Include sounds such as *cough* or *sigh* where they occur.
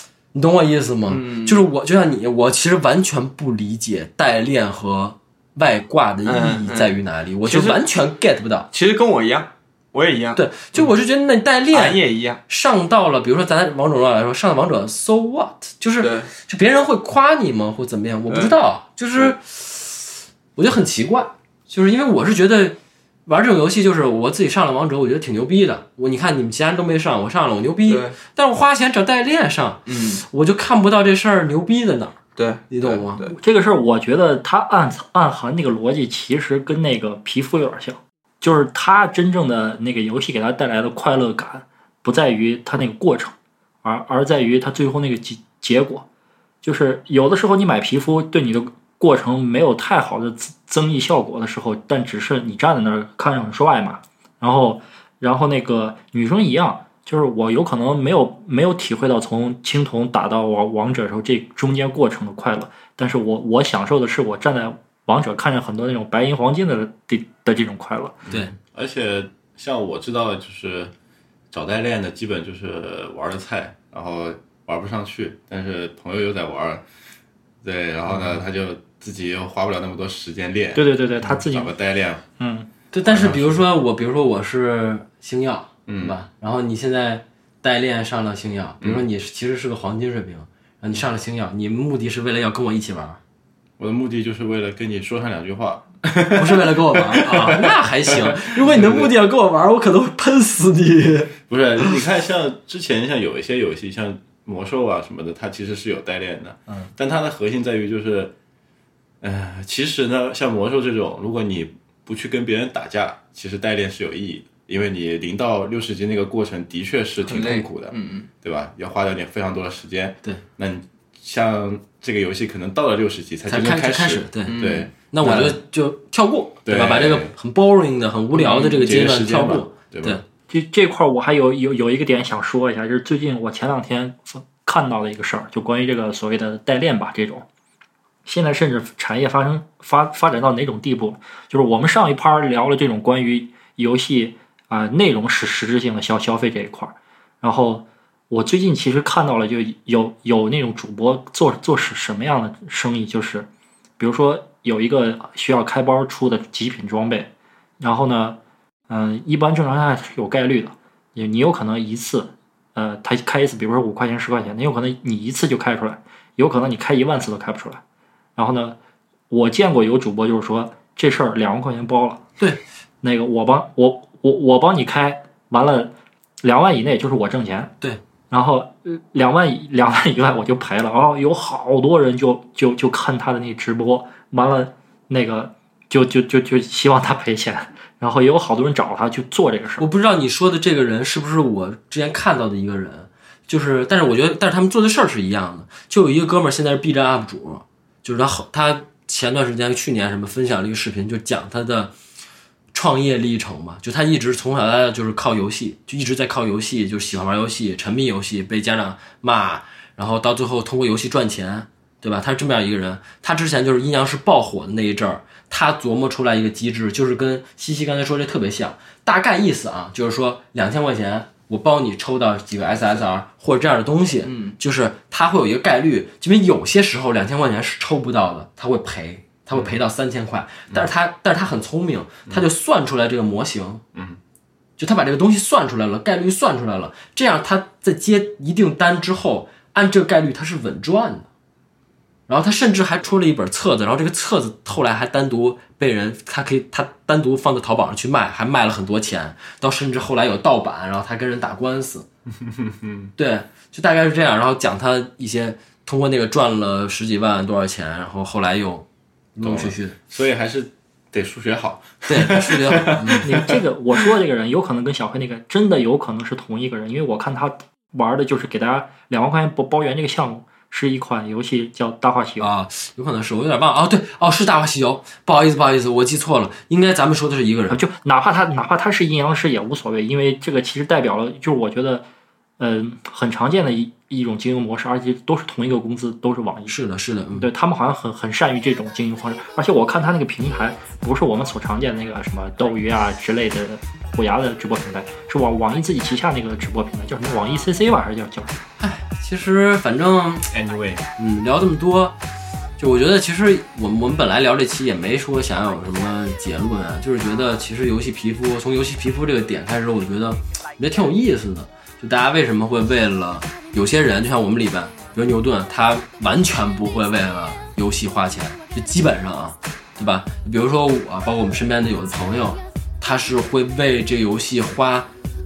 你懂我意思吗？嗯就是我就像你，我其实完全不理解代练和外挂的意义在于哪里，我就嗯其实完全 get 不到嗯。其实跟我一样，我也一样，对，就我是觉得那代俺练也一样，上到了，比如说咱王者荣耀来说，上了王者，so what？就是对，就别人会夸你吗，或怎么样？我不知道，就是我觉得很奇怪，就是因为我是觉得玩这种游戏，就是我自己上了王者，我觉得挺牛逼的。我你看你们其他人都没上，我上了，我牛逼对。但是我花钱找代练上，嗯，我就看不到这事儿牛逼在哪儿。对，你懂吗对对这个事儿，我觉得它暗暗含那个逻辑，其实跟那个皮肤有点像，就是它真正的那个游戏给它带来的快乐感，不在于它那个过程，而而在于它最后那个结结果。就是有的时候你买皮肤对你的过程没有太好的增增益效果的时候，但只是你站在那儿看着很帅嘛，然后然后那个女生一样，就是我有可能没有没有体会到从青铜打到王王者的时候这中间过程的快乐，但是我我享受的是我站在王者看着很多那种白银黄金的的的这种快乐，对， *laughs* 而且像我知道，就是找代练的，基本就是玩的菜，然后玩不上去，但是朋友又在玩儿，对，然后呢，他就自己又花不了那么多时间练，对对对对，他自己找个代练，嗯，对。但是比如说我，比如说我是星耀，嗯对吧？然后你现在代练上了星耀，比如说你是其实是个黄金水平，然后你上了星耀，你目的是为了要跟我一起玩儿。 *laughs* 我的目的就是为了跟你说上两句话，不是为了跟我玩啊， *laughs* 那还行。如果你的目的要跟我玩，我可能会喷死你。不是，你看像之前像有一些游戏，像魔兽啊什么的，它其实是有代练的，嗯，但它的核心在于就是，呃，其实呢，像魔兽这种，如果你不去跟别人打架，其实代练是有意义的，因为你零到六十级那个过程的确是挺痛苦的，嗯嗯，对吧？要花掉你非常多的时间，对，那你像这个游戏可能到了六十级才才真正开始，始，对。嗯对，那我就就跳过，对吧？把这个很 boring 的、很无聊的这个阶节约段时跳间嘛过。，对对吧？这这块儿我还有有有一个点想说一下，就是最近我前两天看到的一个事儿，就关于这个所谓的代练吧这种。现在甚至产业发生发发展到哪种地步，就是我们上一趴聊了这种关于游戏啊、内容实实质性的消消费这一块儿，然后我最近其实看到了，就有有那种主播做做什什么样的生意，就是比如说有一个需要开包出的极品装备，然后呢，嗯，一般正常下是有概率的，你你有可能一次，呃，他开一次，比如说五块钱、十块钱，你有可能你一次就开出来，有可能你开一万次都开不出来。然后呢，我见过有主播就是说这事儿两万块钱包了，对，那个我帮我我我帮你开，完了两万以内就是我挣钱，对，然后呃两万以两万以外我就赔了，然后有好多人就就就看他的那直播，完了那个就就就就希望他赔钱。然后也有好多人找他去做这个事儿。我不知道你说的这个人是不是我之前看到的一个人，就是，但是我觉得，但是他们做的事儿是一样的。就有一个哥们儿现在是 B 站 UP 主，就是他后他前段时间去年什么分享了一个视频，就讲他的创业历程嘛，就他一直从小到大就是靠游戏，就一直在靠游戏，就喜欢玩游戏，沉迷游戏，被家长骂，然后到最后通过游戏赚钱，对吧？他是这么样一个人。他之前就是阴阳师爆火的那一阵儿，他琢磨出来一个机制，就是跟西西刚才说这特别像，大概意思啊，就是说两千块钱。我帮你抽到几个 SSR 或者这样的东西，嗯，就是它会有一个概率，因为有些时候两千块钱是抽不到的，他会赔，他会赔到三千块，但是他但是他很聪明，他就算出来这个模型，就他把这个东西算出来了，概率算出来了，这样他在接一定单之后，按这个概率他是稳赚的。然后他甚至还出了一本册子，然后这个册子后来还单独被人，他可以他单独放在淘宝上去卖，还卖了很多钱，到甚至后来有盗版，然后他跟人打官司，对，就大概是这样。然后讲他一些通过那个赚了十几万多少钱，然后后来又陆陆续续所以还是得数学好。对数学好，嗯你这个我说的这个人，有可能跟小黑那个真的有可能是同一个人，因为我看他玩的就是给大家两万块钱包包圆这个项目，是一款游戏叫《大话西游》。啊，有可能是我有点忘了啊，对哦是《大话西游》，不好意思不好意思，我记错了，应该咱们说的是一个人。就哪怕他哪怕他是阴阳师也无所谓，因为这个其实代表了，就是我觉得，嗯、很常见的一一种经营模式，而且都是同一个公司，都是网易。是的，是的，嗯，对他们好像很很善于这种经营方式，而且我看他那个平台不是我们所常见的那个什么斗鱼啊之类的虎牙的直播平台，是网网易自己旗下那个直播平台，叫什么网易 CC 吧，还是叫叫什么？其实反正 Anyway，嗯，聊这么多，就我觉得其实我们我们本来聊这期也没说想有什么结论啊，就是觉得其实游戏皮肤从游戏皮肤这个点开始，我觉得也挺有意思的。就大家为什么会为了有些人，就像我们里边，比如牛顿，他完全不会为了游戏花钱，就基本上啊，对吧？比如说我，包括我们身边的有的朋友，他是会为这游戏花